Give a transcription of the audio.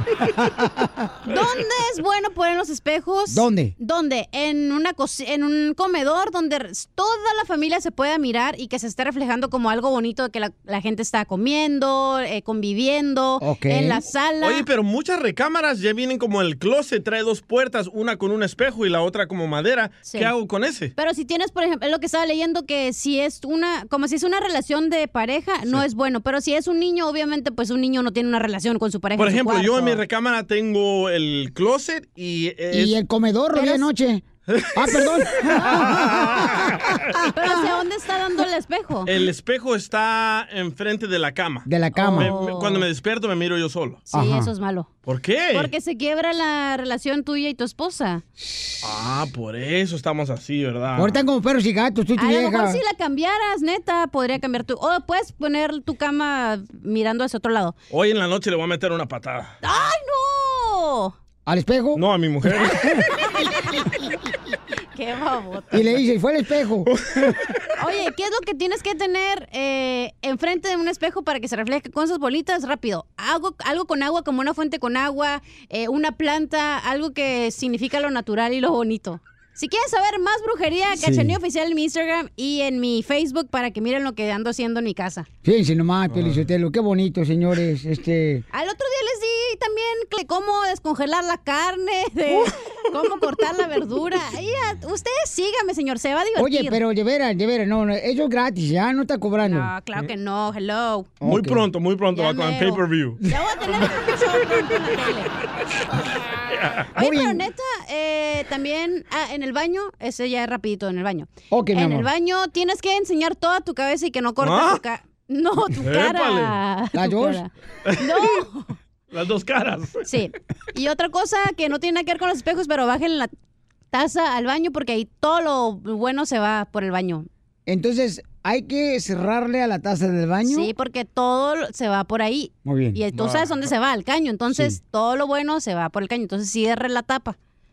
¿Dónde es bueno poner los espejos? ¿Dónde? ¿Dónde? En, una cosi- en un comedor donde r- toda la familia se pueda mirar y que se esté reflejando como algo bonito de que la, la gente está comiendo, eh, conviviendo, en la sala. Oye, pero muchas recámaras ya vienen como el closet, trae dos puertas, una con un espejo y la otra como madera. Sí. ¿Qué hago con ese? Pero si tienes, por ejemplo, es lo que estaba leyendo, que si es una, como si es una relación de pareja, no es bueno. Pero si es un niño, obviamente, pues un niño no tiene una relación con su pareja. Por en su ejemplo, yo en cuarto. mi recámara tengo el closet y... eh, Y el comedor lo vi anoche. Ah, perdón. Pero ¿hacia dónde está dando el espejo? El espejo está enfrente de la cama. De la cama. Me- me- cuando me despierto me miro yo solo. Sí, eso es malo. ¿Por qué? Porque se quiebra la relación tuya y tu esposa. Ah, por eso estamos así, ¿verdad? Ahorita están como perros y gatos, tú y tu A lo mejor vieja. si la cambiaras, neta, podría cambiar tu... O puedes poner tu cama mirando hacia otro lado. Hoy en la noche le voy a meter una patada. ¡Ay, no! ¿Al espejo? No, a mi mujer. ¡Qué babota! Y le dice, y fue el espejo. Oye, ¿qué es lo que tienes que tener eh, enfrente de un espejo para que se refleje con sus bolitas? Rápido. Algo, algo con agua, como una fuente con agua, eh, una planta, algo que significa lo natural y lo bonito. Si quieren saber más brujería, Sí. Cachanilla Oficial en mi Instagram y en mi Facebook para que miren lo que ando haciendo en mi casa. Fíjense nomás, Pelizotelo, qué bonito, señores. Este. Al otro día les di también que cómo descongelar la carne, de cómo cortar la verdura. Ahí a- ustedes síganme, señor, se va a divertir. Oye, pero de veras, de veras, no, no, eso es gratis, ya no está cobrando. No, Ah, claro que no, hello. Muy pronto, muy pronto Ya va con el mero. pay-per-view. Ya voy a tener un show pronto en la tele. Oye, pero neta, eh, también ah, en el baño, ese ya es rapidito, en el baño. Ok, mi en amor. el baño tienes que enseñar toda tu cabeza y que no cortes ¿Ah? tu cara. No, tu cara. Épale. ¿La Tu Josh? cara. No. Las dos caras. Sí. Y otra cosa que no tiene nada que ver con los espejos, pero bajen la taza al baño porque ahí todo lo bueno se va por el baño. Entonces, hay que cerrarle a la taza del baño. Sí, porque todo lo- se va por ahí. Muy bien. Y tú Va. sabes dónde se va, al caño. Entonces, todo lo bueno se va por el caño. Entonces, cierre la tapa.